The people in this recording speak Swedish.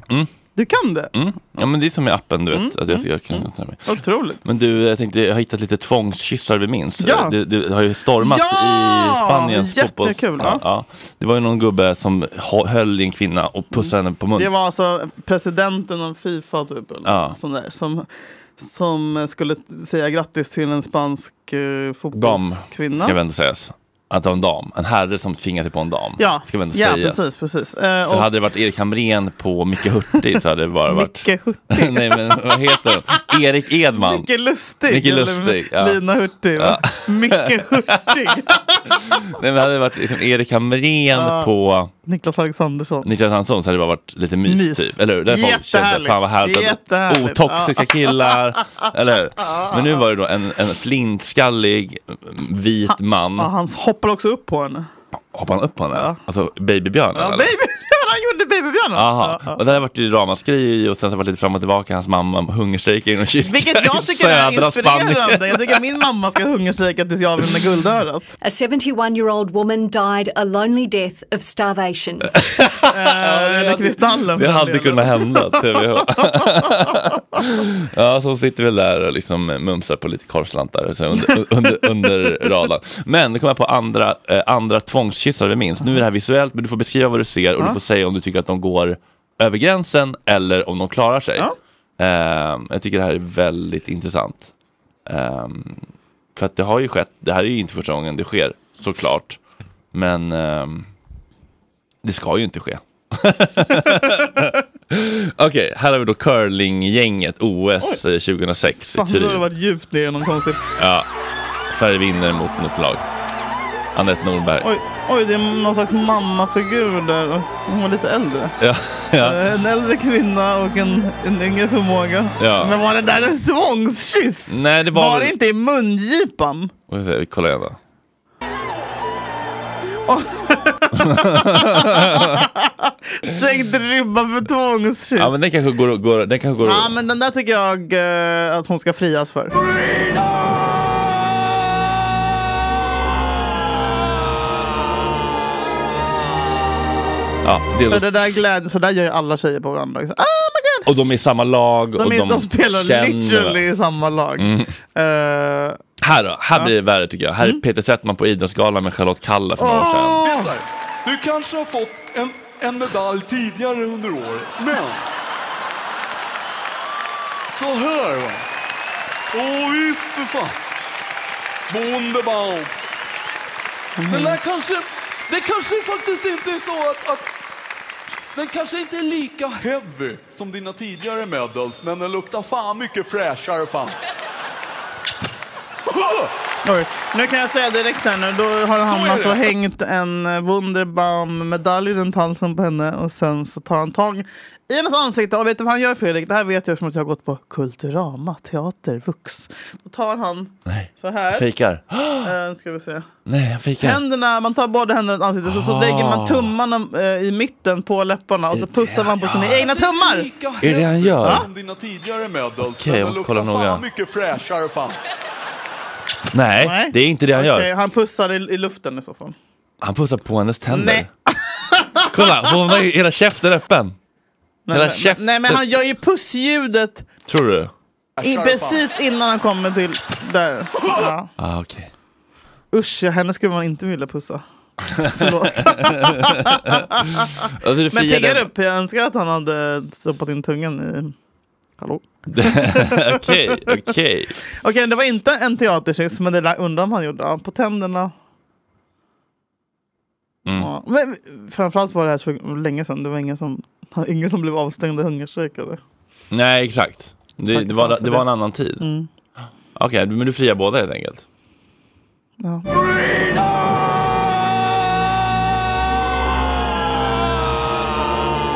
Mm. Du kan det? Mm. Ja men det är som i appen du vet. Mm, Att jag, jag kan, mm. Otroligt. Men du, jag tänkte, jag har hittat lite tvångskyssar vi minns. Eh, Ja. Det, det har ju stormat Ja, i Spaniens fotboll. jättekul, Ja, ja. ja. Det var ju någon gubbe som hå- höll i en kvinna och pussade henne på munnen. Det var alltså presidenten av Fifa typ, eller Ja. sån där, som, som skulle säga grattis till en spansk eh, dam, fotbollskvinna. ska väl ändå sägas. Att det var en dam. En herre som tvingade sig på en dam. Ja, ska väl ändå ja sägas. precis. precis. Eh, För och hade det varit Erik Hamrén på Micke Hurtig så hade det bara varit... Micke Hurtig. Nej men vad heter hon? Erik Edman. Micke Lustig. Micke eller Lustig, ja. Lina Hurtig. va? Micke Hurtig. Nej men hade det varit liksom Erik Hamrén Ja. på Niklas Alexandersson. Niklas Hansson så hade det bara varit lite mys, Mys. typ. Eller hur? Där folk kände Jättehärligt. fan vad härligt. att- Jättehärligt. Otoxiska Ja. killar. Eller hur? Men nu var det då en, en flintskallig mm, vit man. Ja, han hoppar också upp på henne. Hoppade han upp på henne? Alltså babybjörnen? Ja, eller? baby. han gjorde Babybjörnen? Aha. Och det har varit ju ramaskri och sen så var det lite fram och tillbaka. Hans mamma hungerstrejkar inom kyrkan Vilket jag i tycker är södra Spanien. inspirerande. Jag tycker min mamma ska hungerstrejka tills jag vinner guldörat. A 71 year old woman died a lonely death of starvation. Eller kristallen. Det hade kunnat hända, TVH. ja, så hon sitter väl där och liksom mumsar på lite korvslantar så under, under, under radarn. Men det kommer jag på andra, eh, andra tvångskyssar vi minns. Nu är det här visuellt, men du får beskriva vad du ser och du Ja. får säga om du tycker att de går över gränsen eller om de klarar sig. Eh, jag tycker det här är väldigt intressant. Eh, för att det har ju skett, det här är ju inte första gången det sker, såklart. Men ehm, det ska ju inte ske. Okej, här har vi då curlinggänget OS eh, 2006 Fan, i nu har det Turin. varit djupt ner i någon konstig... Ja, Sverige vinner mot något lag. Anette Norberg. Oj, oj, det är någon slags mammafigur där. Hon var lite äldre. Ja, ja. Eh, En äldre kvinna och en, en yngre förmåga. Ja. Men var det där en svångskyss? Nej, det var Var väl- det inte i mungipan? Får vi se, Vi kollar igen då. Sänkt ribba för tvångskyss. Ja, men den kanske går, går, den kanske går Ja, men den där tycker jag eh, att hon ska frias för. Ja, det är För då- det där glädje, så där gör ju alla tjejer på varandra. Liksom. Ah, Och de är i samma lag. de, och är, de, spelar känner literally i samma lag. Eh, Mm. här då, här blir det värre tycker jag. Här Mm. är Peter Settman på Idrottsgalan med Charlotte Kalla för några år sedan. Besar, Du kanske har fått en, en medalj tidigare under året, men... Så här va. Åh visst för fan. Bondebaum. Mm. Men där kanske, det kanske faktiskt inte är så att, att den kanske inte är lika heavy som dina tidigare medals, men den luktar fan mycket fräschare fan. Oj, nu kan jag säga direkt här nu, då har han är det. alltså hängt en eh, Wunderbaum-medalj runt halsen på henne och sen så tar han tag i hennes ansikte och vet du vad han gör Fredrik? Det här vet jag som att jag har gått på Kulturama Teater Vux. Då tar han så här. Fejkar. Eh, nu ska vi se. Nej, han fejkar. Händerna, man tar båda händerna runt ansiktet och så Ah. lägger man tummarna eh, i mitten på läpparna och så pussar man på sina egna tummar. Är det det han gör? Som dina tidigare medals, Okej, men jag den måste kolla luktar noga. fan mycket fräschare fan. Nej, det är inte det han Okej, gör. han pussar i, i luften i så fall. Han pussar på hennes tänder. Nej. Kolla, hon har ju hela käften öppen. Nej, hela men- käften. nej men han gör ju pussljudet Tror du? I, precis innan han kommer till där. Ja. Ah, okej. Usch, ja, henne skulle man inte vilja pussa. Förlåt. Alltså, det Men friade- piggar upp. Jag önskar att han hade stoppat in tungan i... Hallå? Okej, okej. Okej, det var inte en teaterkyss, men det där undrar om han gjorde. Ja, på tänderna. Mm. Ja. Men framförallt var det här så länge sedan. Det var ingen som, ingen som blev avstängd och hungerstrejkade. Nej, exakt. Det, Tack det, var, fan för det var en det. annan tid. Mm. Okej, men du friar båda helt enkelt. Ja.